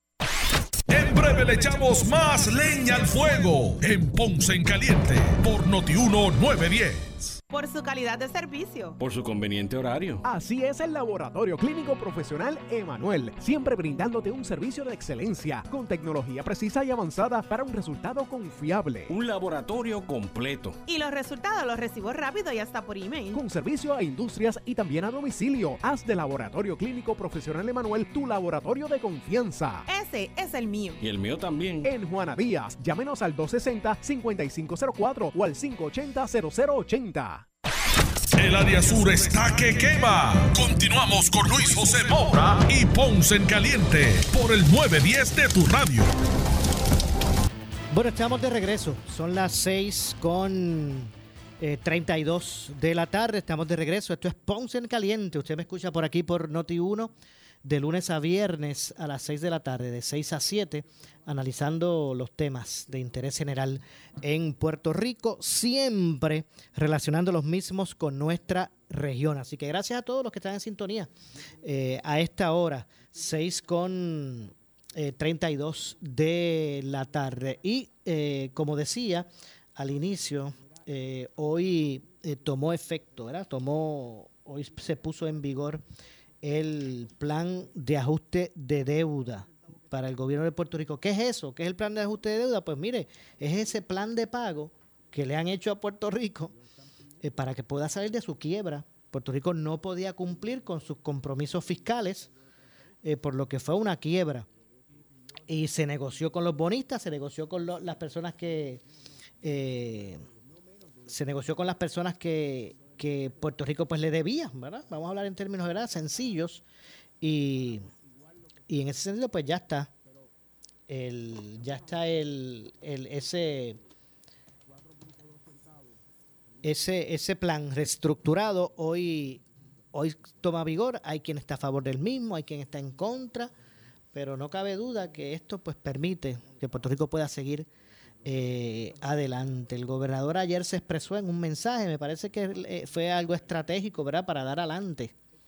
En breve le echamos más leña al fuego en Ponce en Caliente por Noti 910. Por su calidad de servicio. Por su conveniente horario. Así es el Laboratorio Clínico Profesional Emanuel, siempre brindándote un servicio de excelencia con tecnología precisa y avanzada para un resultado confiable. Un laboratorio completo. Y los resultados los recibo rápido y hasta por email. Con servicio a industrias y también a domicilio. Haz de Laboratorio Clínico Profesional Emanuel tu laboratorio de confianza. Ese es el mío. Y el mío también. En Juana Díaz, llámenos al 260-5504 o al 580-0080. El área sur está que quema. Continuamos con Luis José Moura y Ponce en Caliente por el 910 de tu radio. Bueno, estamos de regreso. Son las 6 con eh, 32 de la tarde. Estamos de regreso. Esto es Ponce en Caliente. Usted me escucha por aquí por Noti 1 de lunes a viernes a las 6 de la tarde, de 6 a 7, analizando los temas de interés general en Puerto Rico, siempre relacionando los mismos con nuestra región. Así que gracias a todos los que están en sintonía eh, a esta hora, 6 con eh, 32 de la tarde. Y eh, como decía al inicio, eh, hoy tomó efecto, ¿verdad? Tomó, hoy se puso en vigor el plan de ajuste de deuda para el gobierno de Puerto Rico. ¿Qué es eso? ¿Qué es el plan de ajuste de deuda? Pues mire, es ese plan de pago que le han hecho a Puerto Rico eh, para que pueda salir de su quiebra. Puerto Rico no podía cumplir con sus compromisos fiscales, eh, por lo que fue una quiebra. Y se negoció con los bonistas, se negoció con las personas que... eh, se negoció con las personas que, que Puerto Rico pues le debía, ¿verdad? Vamos a hablar en términos ¿verdad? sencillos y, y en ese sentido pues ya está el ya está el, el ese ese ese plan reestructurado hoy hoy toma vigor, hay quien está a favor del mismo, hay quien está en contra, pero no cabe duda que esto pues permite que Puerto Rico pueda seguir eh, adelante. El gobernador ayer se expresó en un mensaje, me parece que eh, fue algo estratégico, ¿verdad? Para dar adelante,